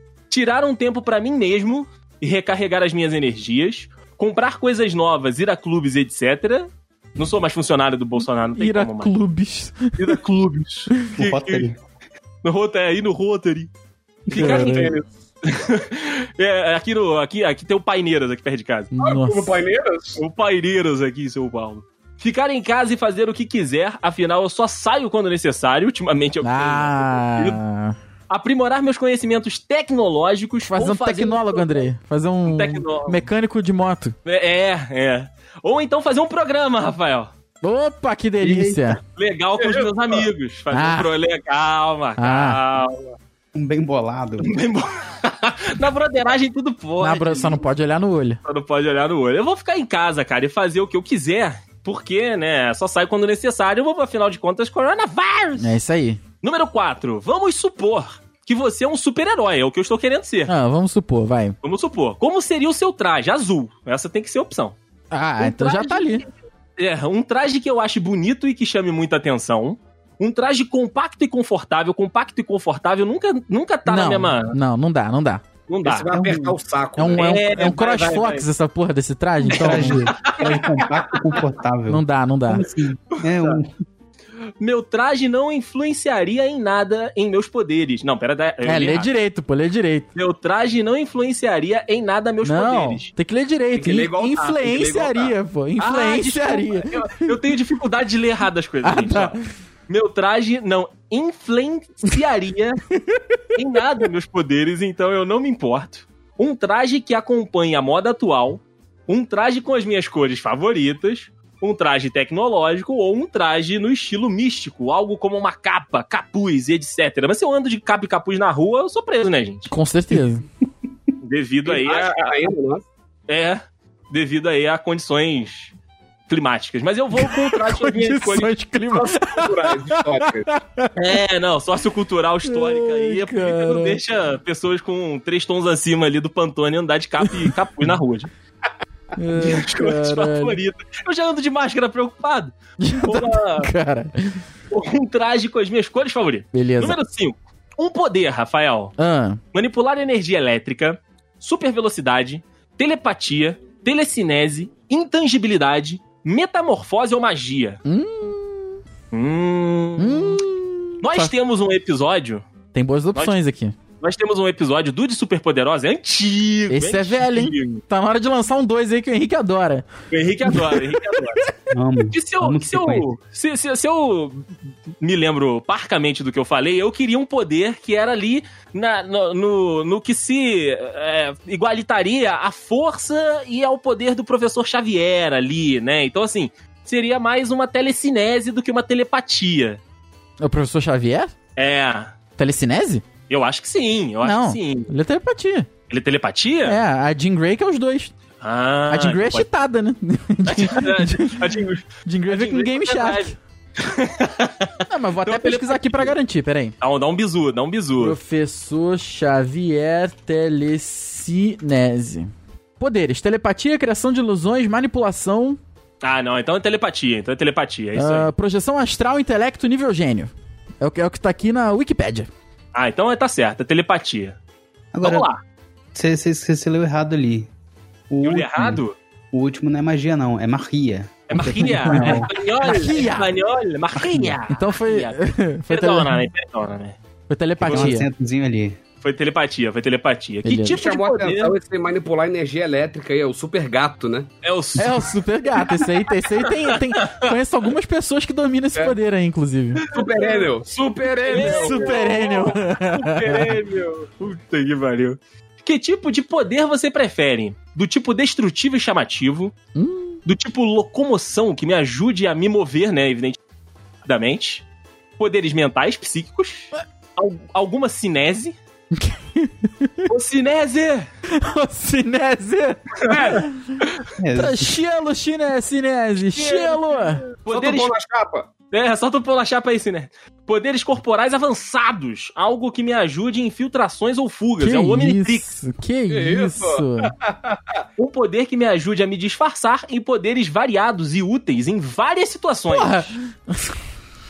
Tirar um tempo pra mim mesmo e recarregar as minhas energias, comprar coisas novas, ir a clubes, etc. Não sou mais funcionário do Bolsonaro, não tem Ir a como mais. clubes. Ir a clubes. O Rotary. No Rotary, aí no Rotary. Ficar em Caralho. É, aqui, no, aqui, aqui tem o Paineiras aqui perto de casa. Como Nossa. paineiras? O Paineiras aqui em São Paulo. Ficar em casa e fazer o que quiser, afinal eu só saio quando necessário, ultimamente eu Ah, Aprimorar meus conhecimentos tecnológicos. fazer ou um tecnólogo, Andrei. Fazer um, Um tecnólogo. mecânico de moto. É, é. Ou então fazer um programa, Rafael. Opa, que delícia. Legal com os meus amigos. Fazer Ah. um pro... le- Calma, Ah. calma. Um bem bolado. Na broderagem tudo pode. Na bro- só não pode olhar no olho. Só não pode olhar no olho. Eu vou ficar em casa, cara, e fazer o que eu quiser. Porque, né, só saio quando necessário. Eu vou, afinal de contas, coronavírus. É isso aí. Número 4. Vamos supor que você é um super-herói. É o que eu estou querendo ser. Ah, vamos supor, vai. Vamos supor. Como seria o seu traje? Azul. Essa tem que ser a opção. Um Ah, então já tá ali. É, um traje que eu ache bonito e que chame muita atenção. Um traje compacto e confortável. Compacto e confortável nunca, nunca tá na não, mesma. não, não dá, não dá. Não Você dá. vai é um- apertar o saco. né? É um, é um, É, é um vai, vai, crossfox essa porra desse traje, então. Traje, traje é um compacto e confortável. Não dá, não dá. Tá. Como assim? É um. Meu traje não influenciaria em nada em meus poderes. Não, pera, tá, eu É, li lê errado. direito, pô, lê direito. Meu traje não influenciaria em nada meus não, poderes. tem que ler direito. Tem que ler In- igual tá, tem que ler igual influenciaria, pô. Influenciaria. Ah, desculpa, eu, eu tenho dificuldade de ler errado as coisas, Ah, gente. tá. ó. Meu traje não influenciaria em nada meus poderes, então eu não me importo. Um traje que acompanhe a moda atual, um traje com as minhas cores favoritas, um traje tecnológico ou um traje no estilo místico, algo como uma capa, capuz, etc. Mas se eu ando de capa e capuz na rua, eu sou preso, né, gente? Com certeza. Devido aí a, Ah, ainda não. é, devido aí a condições climáticas. Mas eu vou com o traje das minhas cores Condições climáticas. Culturais, históricas. É, não, sociocultural histórica aí. Ai, É porque você cara. não deixa pessoas com três tons acima ali do Pantone andar de capa e capuz na rua. gente. É, Minhas cores Caralho. favoritas. Eu já ando de máscara preocupado. Uma- Cara, um traje com as minhas cores favoritas. beleza. Número 5. Um poder, Rafael. Ah, Manipular energia elétrica, super velocidade, telepatia, telecinese, intangibilidade, metamorfose ou magia. Hum. hum, Nós Tá. temos um episódio tem boas opções aqui. Nós temos um episódio do de Superpoderosa, é antigo. Esse é antigo. velho, hein? Tá na hora de lançar um 2 aí que o Henrique adora. O Henrique adora, o Henrique adora. Amo. E se eu, Amo se, eu, se, se- se eu me lembro parcamente do que eu falei, eu queria um poder que era ali na- no, no, no que se é, igualitaria à força e ao poder do professor Xavier ali, né? Então, assim, seria mais uma telecinese do que uma telepatia. É o professor Xavier? É, Telecinese? eu acho que sim, eu Não. acho que sim. Ele é telepatia. Ele é telepatia? É, a Jean Grey que é os dois. Ah, a Jean Grey é pode- cheatada, né? A Jean Grey. é Jean Grey vem com Game Shark. Não, mas vou até Então, pesquisar aqui pra garantir, peraí. Dá um, dá um bizu, dá um bizu. Professor Xavier Telecinese. Poderes: telepatia, criação de ilusões, manipulação, Ah, não, então é telepatia, então é telepatia, é isso ah, aí. projeção astral, intelecto, nível gênio. É o que, é o que tá aqui na Wikipédia. Ah, então é- tá certo, é telepatia. Agora, Vamos lá. você- você você- você leu errado ali. O Eu li último- errado? O último não é magia, não. É magia. É Maria, é espanhol, Magia. espanhol, é Maria. Então foi. foi, Perdona, tele, né? Perdona, né? foi Tem um telepatia. acentozinho ali. Foi telepatia, foi telepatia. Beleza. Que tipo de Chamou a poder atenção esse manipular energia elétrica aí, é o super gato, né? é o... É o super gato. Esse aí, esse aí tem, tem. Conheço algumas pessoas que dominam É. esse poder aí, inclusive. Super Enel! Super Enel! Super Enel. Grêmio. Puta que pariu. Que tipo de poder você prefere? Do tipo destrutivo e chamativo? Hum. Do tipo locomoção, que me ajude a me mover, né? Evidentemente. Poderes mentais, psíquicos. Al- alguma cinese. Ô, cinese! É, O Cinese! É, Tra- Xelo, chine, Cinese! Xelo! Solta o Poderes. bom na chapa! É, solta o pela chapa aí, cinese. Poderes corporais avançados. Algo que me ajude em infiltrações ou fugas. Que é o Omnitrix. isso? Que isso? Um poder que me ajude a me disfarçar em poderes variados e úteis em várias situações. Porra!